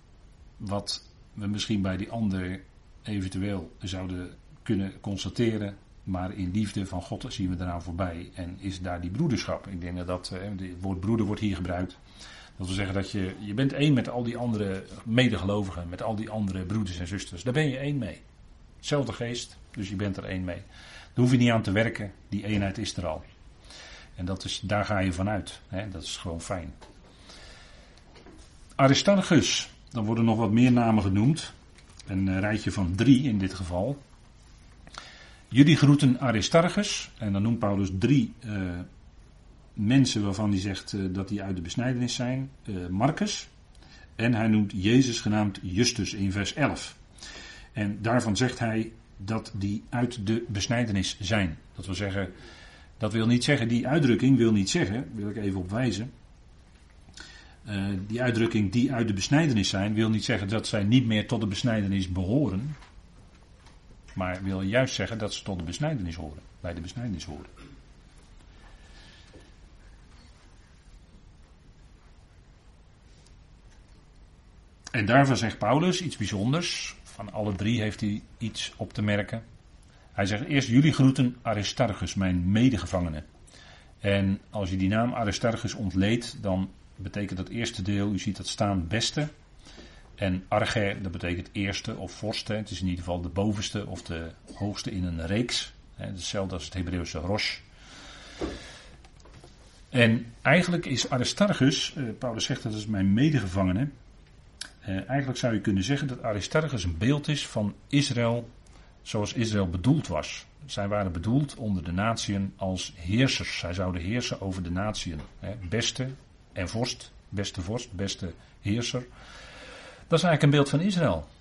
wat we misschien bij die ander eventueel zouden kunnen constateren. Maar in liefde van God zien we eraan voorbij. En is daar die broederschap. Ik denk dat dat, het woord broeder wordt hier gebruikt. Dat wil zeggen dat je, je bent één met al die andere medegelovigen. Met al die andere broeders en zusters. Daar ben je één mee. Hetzelfde geest, dus je bent er één mee. Daar hoef je niet aan te werken. Die eenheid is er al. En dat is, daar ga je vanuit. Hè? Dat is gewoon fijn. Aristarchus. Dan worden nog wat meer namen genoemd. Een rijtje van drie in dit geval. Jullie groeten Aristarchus. En dan noemt Paulus drie uh, mensen waarvan hij zegt uh, dat die uit de besnijdenis zijn. Uh, Marcus. En hij noemt Jezus genaamd Justus in vers 11. En daarvan zegt hij dat die uit de besnijdenis zijn. Dat wil zeggen, Dat wil niet zeggen, die uitdrukking wil niet zeggen, wil ik even op wijzen. Eh, die uitdrukking die uit de besnijdenis zijn, wil niet zeggen dat zij niet meer tot de besnijdenis behoren. Maar wil juist zeggen dat ze tot de besnijdenis horen, bij de besnijdenis horen. En daarvan zegt Paulus iets bijzonders. Van alle drie heeft hij iets op te merken. Hij zegt eerst jullie groeten Aristarchus, mijn medegevangene. En als je die naam Aristarchus ontleedt, dan betekent dat eerste deel, u ziet dat staan, beste. En arge, dat betekent eerste of vorste. Het is in ieder geval de bovenste of de hoogste in een reeks. Hetzelfde als het Hebreeuwse rosh. En eigenlijk is Aristarchus, eh, Paulus zegt dat is mijn medegevangene. Eh, eigenlijk zou je kunnen zeggen dat Aristarchus een beeld is van Israël zoals Israël bedoeld was. Zij waren bedoeld onder de natieën als heersers. Zij zouden heersen over de natieën. Beste en vorst, beste vorst, beste heerser. Dat is eigenlijk een beeld van Israël.